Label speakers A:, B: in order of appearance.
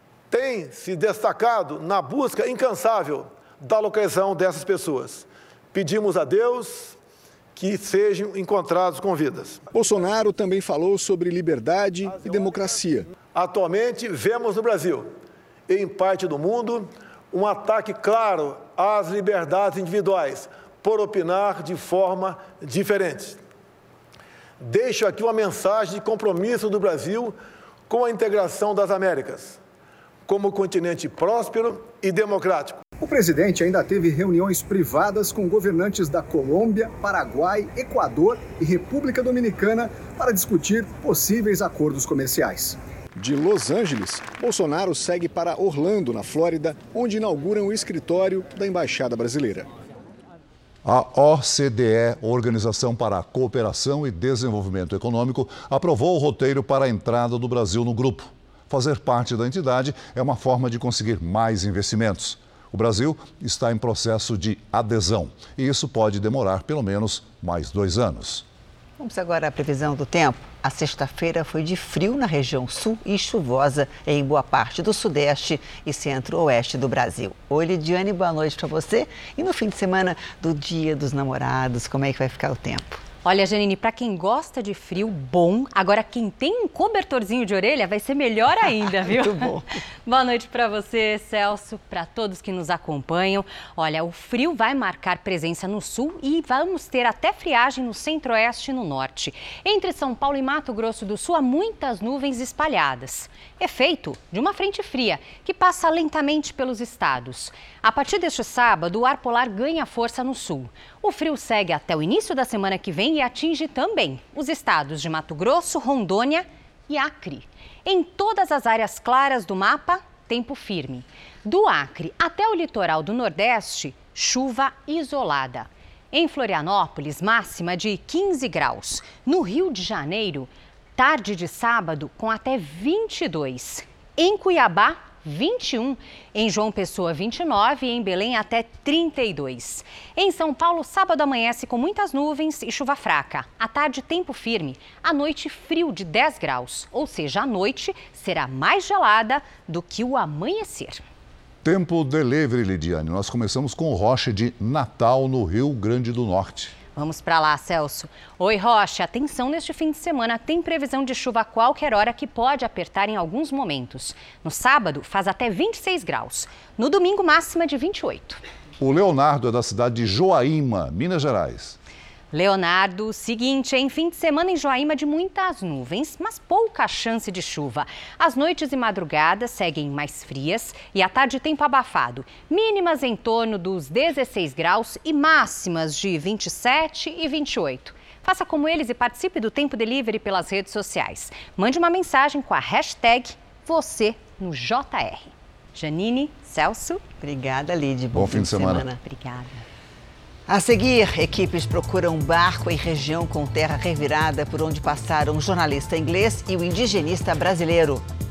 A: têm se destacado na busca incansável da localização dessas pessoas. Pedimos a Deus que sejam encontrados com vidas.
B: Bolsonaro também falou sobre liberdade e democracia.
A: Atualmente, vemos no Brasil em parte do mundo, um ataque claro às liberdades individuais por opinar de forma diferente. Deixo aqui uma mensagem de compromisso do Brasil com a integração das Américas, como continente próspero e democrático.
B: O presidente ainda teve reuniões privadas com governantes da Colômbia, Paraguai, Equador e República Dominicana para discutir possíveis acordos comerciais. De Los Angeles, Bolsonaro segue para Orlando, na Flórida, onde inauguram o escritório da Embaixada Brasileira.
C: A OCDE, Organização para a Cooperação e Desenvolvimento Econômico, aprovou o roteiro para a entrada do Brasil no grupo. Fazer parte da entidade é uma forma de conseguir mais investimentos. O Brasil está em processo de adesão e isso pode demorar pelo menos mais dois anos.
D: Vamos agora à previsão do tempo. A sexta-feira foi de frio na região sul e chuvosa em boa parte do sudeste e centro-oeste do Brasil. Oi, Lidiane, boa noite para você. E no fim de semana do Dia dos Namorados, como é que vai ficar o tempo?
E: Olha, Janine, para quem gosta de frio, bom. Agora, quem tem um cobertorzinho de orelha vai ser melhor ainda, viu?
D: Muito bom.
E: Boa noite para você, Celso, para todos que nos acompanham. Olha, o frio vai marcar presença no sul e vamos ter até friagem no centro-oeste e no norte. Entre São Paulo e Mato Grosso do Sul, há muitas nuvens espalhadas. Efeito de uma frente fria que passa lentamente pelos estados. A partir deste sábado, o ar polar ganha força no sul. O frio segue até o início da semana que vem e atinge também os estados de Mato Grosso, Rondônia e Acre. Em todas as áreas claras do mapa, tempo firme. Do Acre até o litoral do Nordeste, chuva isolada. Em Florianópolis, máxima de 15 graus. No Rio de Janeiro, tarde de sábado com até 22. Em Cuiabá, 21, em João Pessoa 29 e em Belém até 32. Em São Paulo, sábado amanhece com muitas nuvens e chuva fraca. À tarde, tempo firme. À noite, frio de 10 graus, ou seja, a noite será mais gelada do que o amanhecer.
C: Tempo delivery, Lidiane. Nós começamos com o Rocha de Natal, no Rio Grande do Norte.
E: Vamos para lá, Celso. Oi, Rocha. Atenção neste fim de semana. Tem previsão de chuva a qualquer hora que pode apertar em alguns momentos. No sábado, faz até 26 graus. No domingo, máxima de 28.
C: O Leonardo é da cidade de Joaíma, Minas Gerais.
E: Leonardo, seguinte, em fim de semana em Joaíma de muitas nuvens, mas pouca chance de chuva. As noites e madrugadas seguem mais frias e à tarde tempo abafado. Mínimas em torno dos 16 graus e máximas de 27 e 28. Faça como eles e participe do Tempo Delivery pelas redes sociais. Mande uma mensagem com a hashtag você no JR. Janine, Celso.
D: Obrigada, Lid.
C: Bom, Bom fim, de semana. semana.
E: Obrigada.
D: A seguir, equipes procuram um barco em região com terra revirada por onde passaram um jornalista inglês e o indigenista brasileiro.